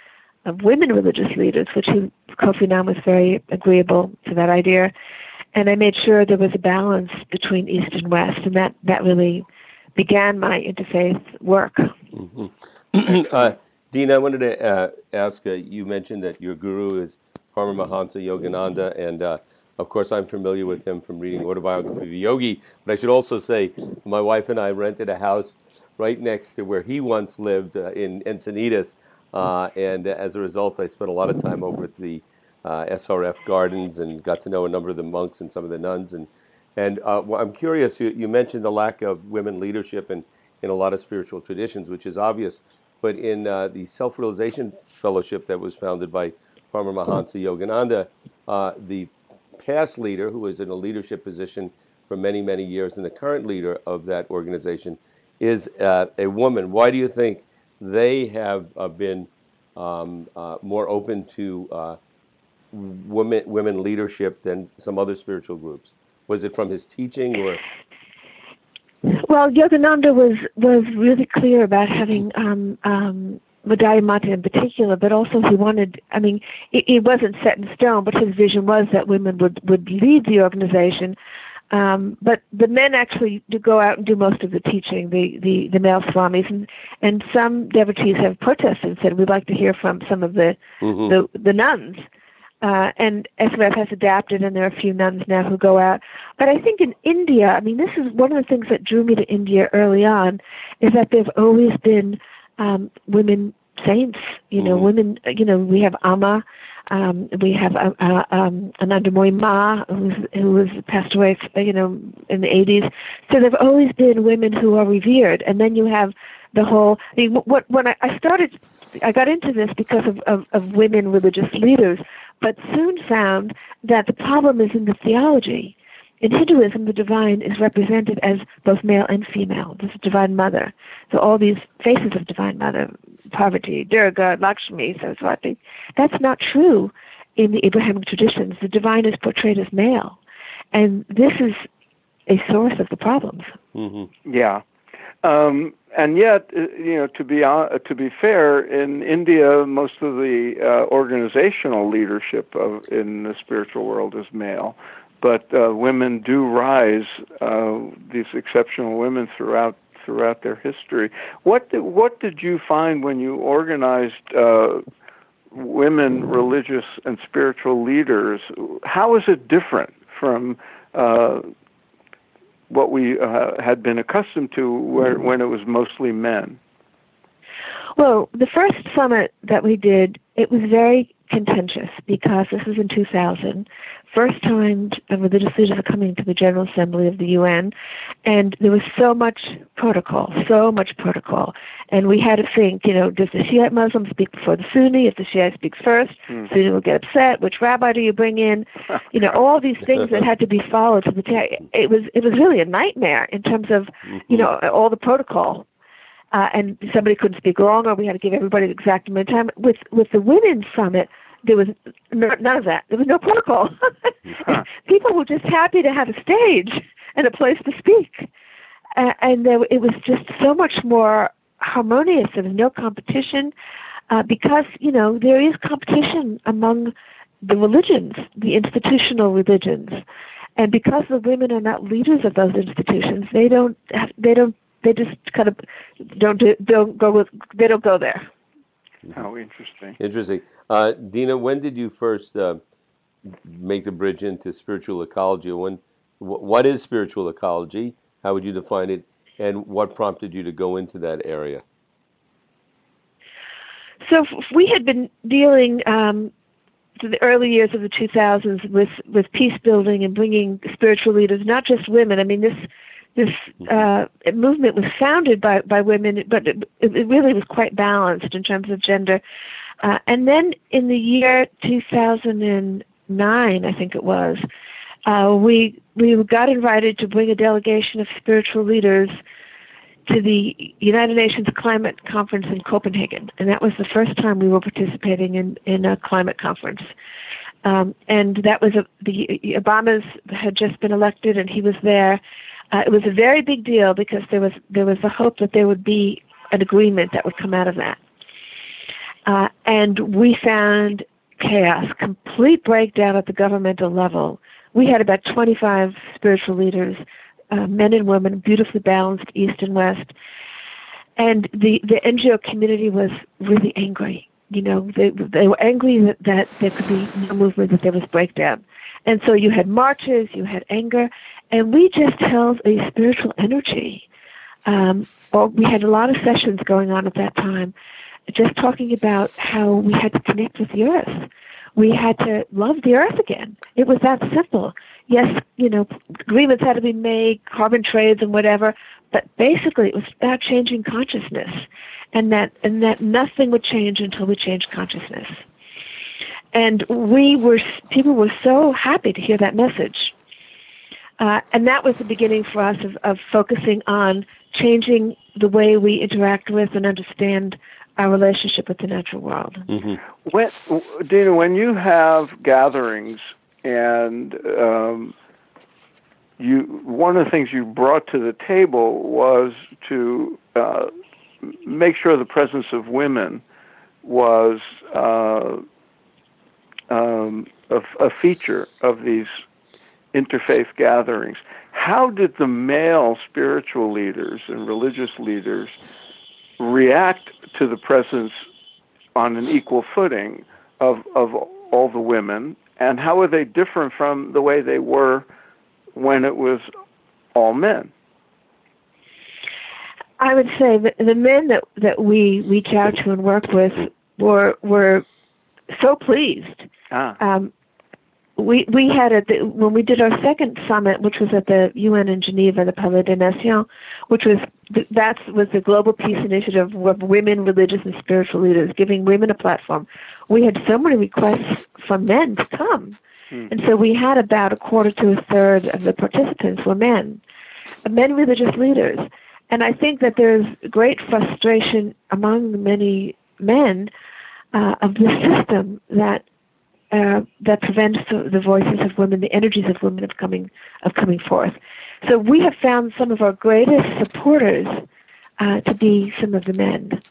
of women religious leaders, which he, Kofi Annan was very agreeable to that idea. And I made sure there was a balance between East and West, and that, that really began my interfaith work. Mm-hmm. uh, Dean, I wanted to uh, ask. Uh, you mentioned that your guru is Paramahansa Yogananda, and uh, of course, I'm familiar with him from reading Autobiography of a Yogi. But I should also say, my wife and I rented a house right next to where he once lived uh, in Encinitas, uh, and as a result, I spent a lot of time over at the SRF Gardens and got to know a number of the monks and some of the nuns. And and well, I'm curious. You, you mentioned the lack of women leadership in in a lot of spiritual traditions, which is obvious but in uh, the Self Realization Fellowship that was founded by Paramahansa Yogananda, uh, the past leader, who was in a leadership position for many, many years, and the current leader of that organization is uh, a woman. Why do you think they have uh, been um, uh, more open to uh, women, women leadership than some other spiritual groups? Was it from his teaching or? Well, Yogananda was was really clear about having um, um, Daya Mata in particular, but also he wanted. I mean, it, it wasn't set in stone, but his vision was that women would would lead the organization. Um, but the men actually do go out and do most of the teaching, the, the, the male swamis, and, and some devotees have protested and said we'd like to hear from some of the mm-hmm. the, the nuns. Uh, and SRF has adapted, and there are a few nuns now who go out. But I think in India, I mean, this is one of the things that drew me to India early on, is that there have always been um, women saints. You know, mm-hmm. women. You know, we have Amma, Um, we have a, a, um, Anandamayi Ma, who's, who was passed away, you know, in the 80s. So there've always been women who are revered, and then you have the whole. I mean, what when I, I started, I got into this because of, of, of women religious leaders, but soon found that the problem is in the theology. In Hinduism, the divine is represented as both male and female. There's a divine mother. So all these faces of divine mother, Parvati, Durga, Lakshmi, Saraswati, that's not true in the Abrahamic traditions. The divine is portrayed as male. And this is a source of the problems. Mm-hmm. Yeah. Um, and yet, uh, you know, to be uh, to be fair, in India, most of the uh, organizational leadership of in the spiritual world is male, but uh, women do rise. Uh, these exceptional women throughout throughout their history. What did, what did you find when you organized uh, women religious and spiritual leaders? How is it different from what we uh, had been accustomed to where, when it was mostly men? Well, the first summit that we did, it was very contentious because this was in 2000 first time religious leaders are coming to the General Assembly of the UN, and there was so much protocol, so much protocol. And we had to think, you know, does the Shiite Muslim speak before the Sunni? If the Shiite speaks first, mm. Sunni will get upset. Which rabbi do you bring in? You know, all these things that had to be followed to the t- it was it was really a nightmare in terms of, you know, all the protocol uh, and somebody couldn't speak wrong, or we had to give everybody the exact amount of time. With with the women's summit, there was none of that. There was no protocol. huh. People were just happy to have a stage and a place to speak, uh, and there, it was just so much more harmonious. There was no competition uh, because you know there is competition among the religions, the institutional religions, and because the women are not leaders of those institutions, they don't have, they don't they just kind of don't do, don't go with they don't go there. How interesting. Interesting. Uh, Dena, when did you first uh, make the bridge into spiritual ecology? When, what is spiritual ecology? How would you define it? And what prompted you to go into that area? So we had been dealing um, to the early years of the 2000s with, with peace building and bringing spiritual leaders, not just women. I mean, this this uh, movement was founded by, by women, but it, it really was quite balanced in terms of gender. Uh, and then in the year 2009, I think it was, uh, we we got invited to bring a delegation of spiritual leaders to the United Nations Climate Conference in Copenhagen, and that was the first time we were participating in in a climate conference. Um, and that was a, the Obama's had just been elected, and he was there. Uh, it was a very big deal because there was there was the hope that there would be an agreement that would come out of that. Uh, and we found chaos, complete breakdown at the governmental level. We had about 25 spiritual leaders, uh, men and women, beautifully balanced, east and west. And the, the NGO community was really angry. You know, they, they were angry that, that there could be no movement, that there was breakdown. And so you had marches, you had anger, and we just held a spiritual energy. Um, or we had a lot of sessions going on at that time just talking about how we had to connect with the earth. We had to love the earth again. It was that simple. Yes, you know, agreements had to be made, carbon trades and whatever, but basically it was about changing consciousness and that and that nothing would change until we changed consciousness. And we were people were so happy to hear that message. Uh, and that was the beginning for us of, of focusing on changing the way we interact with and understand our relationship with the natural world. Mm-hmm. When, Dena, when you have gatherings and um, you, one of the things you brought to the table was to uh, make sure the presence of women was uh, um, a, a feature of these interfaith gatherings. How did the male spiritual leaders and religious leaders react to the presence on an equal footing of, of all the women, and how are they different from the way they were when it was all men? I would say that the men that, that we reach out to and work with were were so pleased Ah. Um, we we had a when we did our second summit, which was at the UN in Geneva, the Palais des Nations, which was that was the global peace initiative of women, religious and spiritual leaders, giving women a platform. We had so many requests from men to come, hmm. and so we had about a quarter to a third of the participants were men, men religious leaders, and I think that there's great frustration among many men uh, of the system that uh, that prevents the, the, voices of women, the energies of women of coming of coming forth. So we have found some of our greatest supporters uh, to be some of the men,